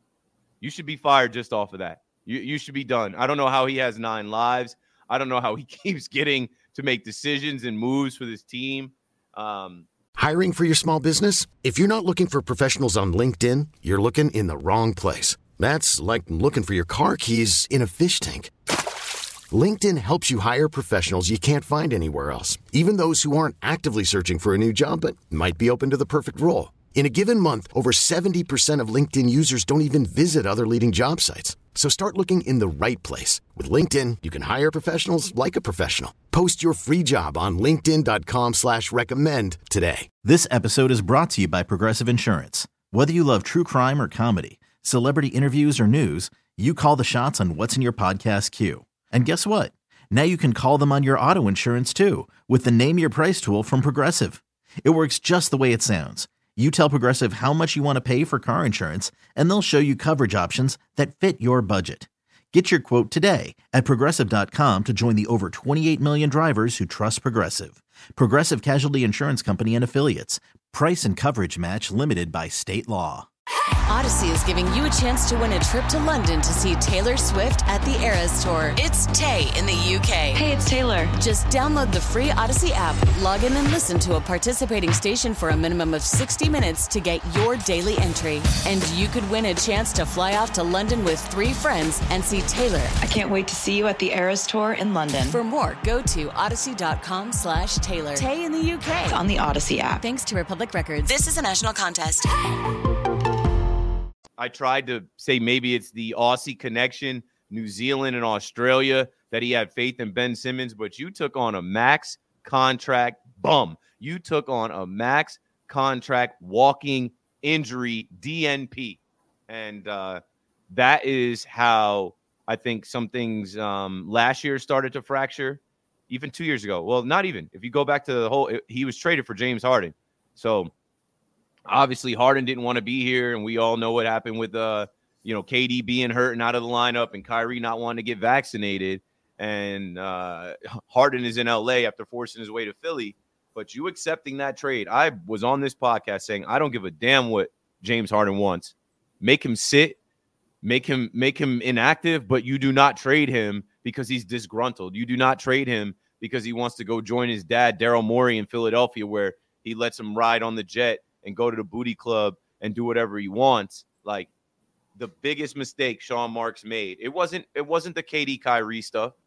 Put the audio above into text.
You should be fired just off of that. You, you should be done. I don't know how he has nine lives. I don't know how he keeps getting to make decisions and moves for this team. Um, Hiring for your small business? If you're not looking for professionals on LinkedIn, you're looking in the wrong place. That's like looking for your car keys in a fish tank. LinkedIn helps you hire professionals you can't find anywhere else, even those who aren't actively searching for a new job but might be open to the perfect role. In a given month, over 70% of LinkedIn users don't even visit other leading job sites. So start looking in the right place. With LinkedIn, you can hire professionals like a professional. Post your free job on linkedin.com slash recommend today. This episode is brought to you by Progressive Insurance. Whether you love true crime or comedy, celebrity interviews or news, you call the shots on what's in your podcast queue. And guess what? Now you can call them on your auto insurance too with the Name Your Price tool from Progressive. It works just the way it sounds. You tell Progressive how much you want to pay for car insurance, and they'll show you coverage options that fit your budget. Get your quote today at progressive.com to join the over 28 million drivers who trust Progressive. Progressive Casualty Insurance Company and Affiliates. Price and coverage match limited by state law. Audacy is giving you a chance to win a trip to London to see Taylor Swift at the Eras Tour. It's Tay in the UK. Hey, it's Taylor. Just download the free Audacy app, log in and listen to a participating station for a minimum of 60 minutes to get your daily entry. And you could win a chance to fly off to London with three friends and see Taylor. I can't wait to see you at the Eras Tour in London. For more, go to audacy.com slash Taylor. Tay in the UK. It's on the Audacy app. Thanks to Republic Records. This is a national contest. I tried to say maybe it's the Aussie connection, New Zealand and Australia, that he had faith in Ben Simmons, but you took on a max contract bum. You took on a max contract walking injury DNP. And uh, that is how I think some things um, last year started to fracture, even two years ago. Well, not even. If you go back to the whole, he was traded for James Harden. So obviously Harden didn't want to be here, and we all know what happened with uh, you know, KD being hurt and out of the lineup, and Kyrie not wanting to get vaccinated, and uh, Harden is in LA after forcing his way to Philly. But you accepting that trade, I was on this podcast saying I don't give a damn what James Harden wants. Make him sit, make him make him inactive, but you do not trade him because he's disgruntled. You do not trade him because he wants to go join his dad, Daryl Morey, in Philadelphia, where he lets him ride on the jet and go to the booty club and do whatever he wants. Like the biggest mistake Sean Marks made. It wasn't it wasn't the KD Kyrie stuff.